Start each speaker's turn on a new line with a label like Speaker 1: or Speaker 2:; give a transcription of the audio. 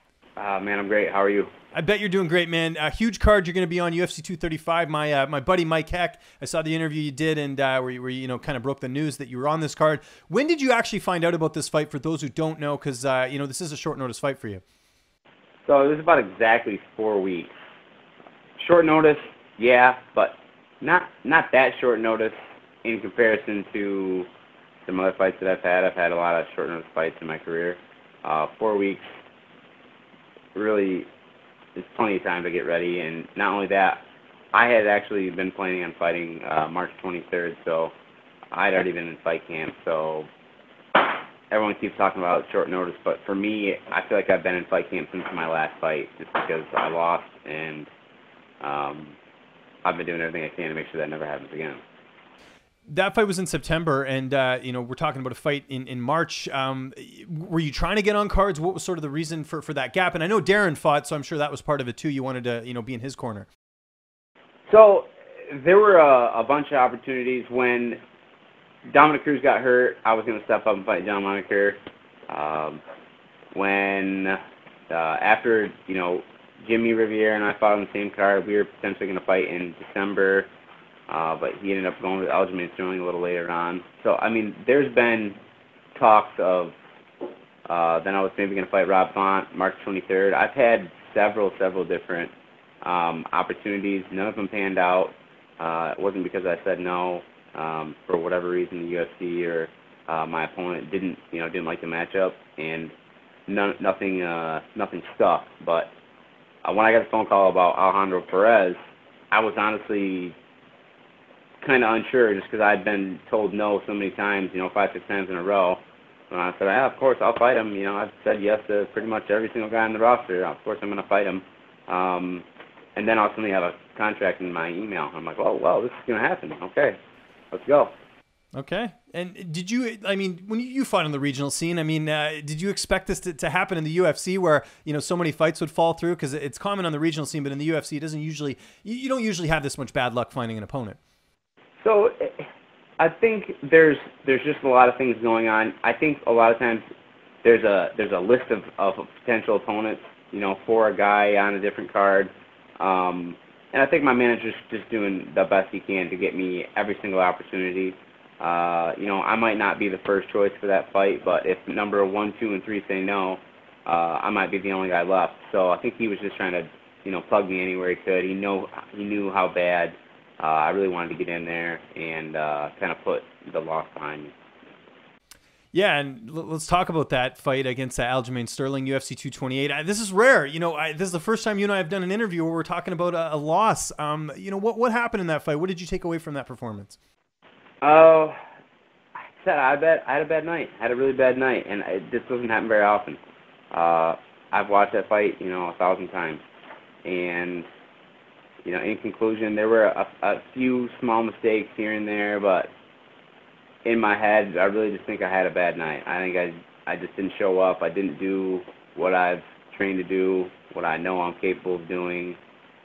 Speaker 1: Uh, man, I'm great. How are you?
Speaker 2: I bet you're doing great, man. A huge card. You're going to be on UFC 235. My uh, my buddy Mike Heck. I saw the interview you did, and uh, where, you, where you, you know kind of broke the news that you were on this card. When did you actually find out about this fight? For those who don't know, because uh, you know this is a short notice fight for you.
Speaker 1: So it was about exactly four weeks. Short notice, yeah, but not not that short notice in comparison to some other fights that I've had. I've had a lot of short notice fights in my career. Uh, four weeks, really, is plenty of time to get ready. And not only that, I had actually been planning on fighting uh, March 23rd, so I'd already been in fight camp. So everyone keeps talking about short notice, but for me, I feel like I've been in fight camp since my last fight, just because I lost and um, I've been doing everything I can to make sure that never happens again.
Speaker 2: That fight was in September, and uh, you know we're talking about a fight in in March. Um, were you trying to get on cards? What was sort of the reason for, for that gap? And I know Daron fought, so I'm sure that was part of it too. You wanted to you know be in his corner.
Speaker 1: So there were a, a bunch of opportunities when Dominick Cruz got hurt. I was going to step up and fight John Lineker. Um, when uh, after you know Jimmy Rivera and I fought on the same card. We were potentially going to fight in December, uh, but he ended up going with Aljamain Sterling a little later on. So I mean, there's been talks of uh, then I was maybe going to fight Rob Font March 23rd. I've had several, several different um, opportunities. None of them panned out. Uh, it wasn't because I said no um, for whatever reason. The UFC or uh, my opponent didn't, you know, didn't like the matchup, and none, nothing, uh, nothing stuck. But when I got the phone call about Alejandro Perez, I was honestly kind of unsure just because I'd been told no so many times, you know, five, six times in a row. And I said, yeah, of course, I'll fight him. You know, I've said yes to pretty much every single guy on the roster. Of course, I'm going to fight him. Um, and then I'll suddenly have a contract in my email. I'm like, oh, well, this is going to happen. Okay, let's go.
Speaker 2: Okay. And did you, I mean, when you fought on the regional scene, I mean, uh, did you expect this to, to happen in the UFC where, you know, so many fights would fall through? Because it's common on the regional scene, but in the UFC, it doesn't usually, you, you don't usually have this much bad luck finding an opponent.
Speaker 1: So I think there's there's just a lot of things going on. I think a lot of times there's a there's a list of, of potential opponents, you know, for a guy on a different card. Um, and I think my manager's just doing the best he can to get me every single opportunity. Uh, you know, I might not be the first choice for that fight, but if number one, two, and three say no, uh, I might be the only guy left. So I think he was just trying to, you know, plug me anywhere he could. He know he knew how bad uh, I really wanted to get in there and uh, kind of put the loss behind me.
Speaker 2: Yeah, and let's talk about that fight against uh, Aljamain Sterling, UFC 228. Uh, this is rare. You know, I, this is the first time you and I have done an interview where we're talking about a, a loss. Um, you know, what what happened in that fight? What did you take away from that performance?
Speaker 1: Oh, I said I bet I had a bad night. I had a really bad night, and it, this doesn't happen very often. Uh, I've watched that fight, you know, a thousand times, and you know, in conclusion, there were a, a few small mistakes here and there, but in my head, I really just think I had a bad night. I think I I just didn't show up. I didn't do what I've trained to do, what I know I'm capable of doing.